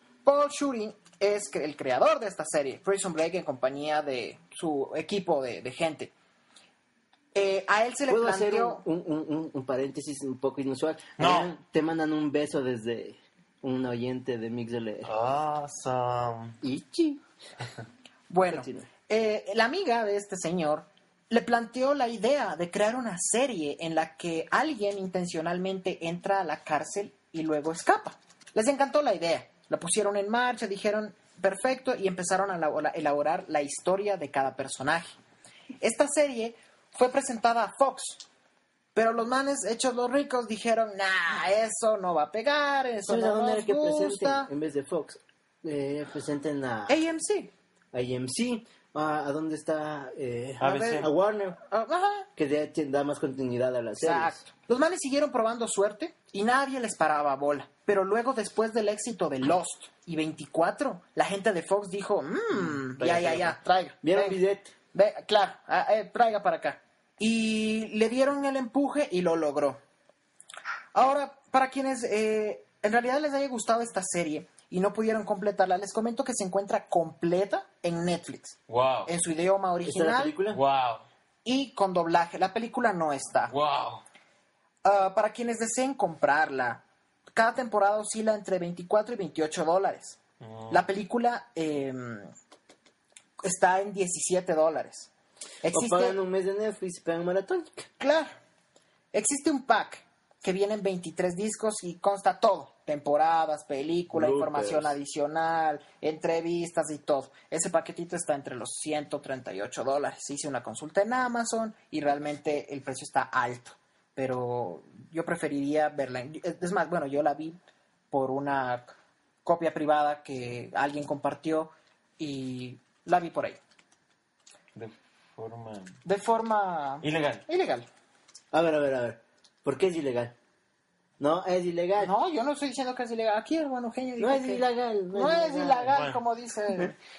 Paul Turing es cre- el creador de esta serie, Prison Break, en compañía de su equipo de, de gente. Eh, a él se le ¿Puedo hacer planteó... un, un- un- un- un paréntesis un poco inusual? No. Adrián, Te mandan un beso desde un oyente de MixLR. Ah. Awesome. Ichi. Bueno, Continúa. eh, la amiga de este señor le planteó la idea de crear una serie en la que alguien intencionalmente entra a la cárcel y luego escapa. Les encantó la idea, la pusieron en marcha, dijeron perfecto y empezaron a elabora- elaborar la historia de cada personaje. Esta serie fue presentada a Fox, pero los manes hechos los ricos dijeron, nah, eso no va a pegar, eso ¿Sabes a no dónde era nos que gusta. presenten? En vez de Fox, eh, presenten a, AMC. a AMC, a, a dónde está eh, ABC. a Warner, Ah, ajá. que de- te da más continuidad a la serie. Exacto. Los manes siguieron probando suerte y nadie les paraba bola. Pero luego, después del éxito de Lost y 24, la gente de Fox dijo, Mm, mmm, ya, ya, ya, traiga. ¿Vieron venga, Bidet? ve- claro, ah, eh, traiga para acá. Y le dieron el empuje y lo logró. Ahora, para quienes eh, en realidad les haya gustado esta serie y no pudieron completarla, les comento que se encuentra completa en Netflix, Wow. en su idioma ¿Está la original película? Wow. y con doblaje. La película no está. Wow. Ah, para quienes deseen comprarla, cada temporada oscila entre 24 y 28 dólares. La película eh, está en 17 dólares. O Existe, pagan un mes de Netflix y pagan maratónica. claro, existe un pack que vienen 23 discos y consta todo. Temporadas, película, Bloopers. información adicional, entrevistas y todo. Ese paquetito está entre los 138 dólares. Hice una consulta en Amazon y realmente el precio está alto. Pero yo preferiría verla. en- Es más, bueno, yo la vi por una copia privada que alguien compartió y la vi por ahí. De forma De forma ilegal. ilegal. A ver, a ver, a ver. ¿Por qué es ilegal? No, es ilegal. No, yo no estoy diciendo que es ilegal. Aquí el buen Eugenio dijo No es que- ilegal. No es ilegal, Bueno. como dice.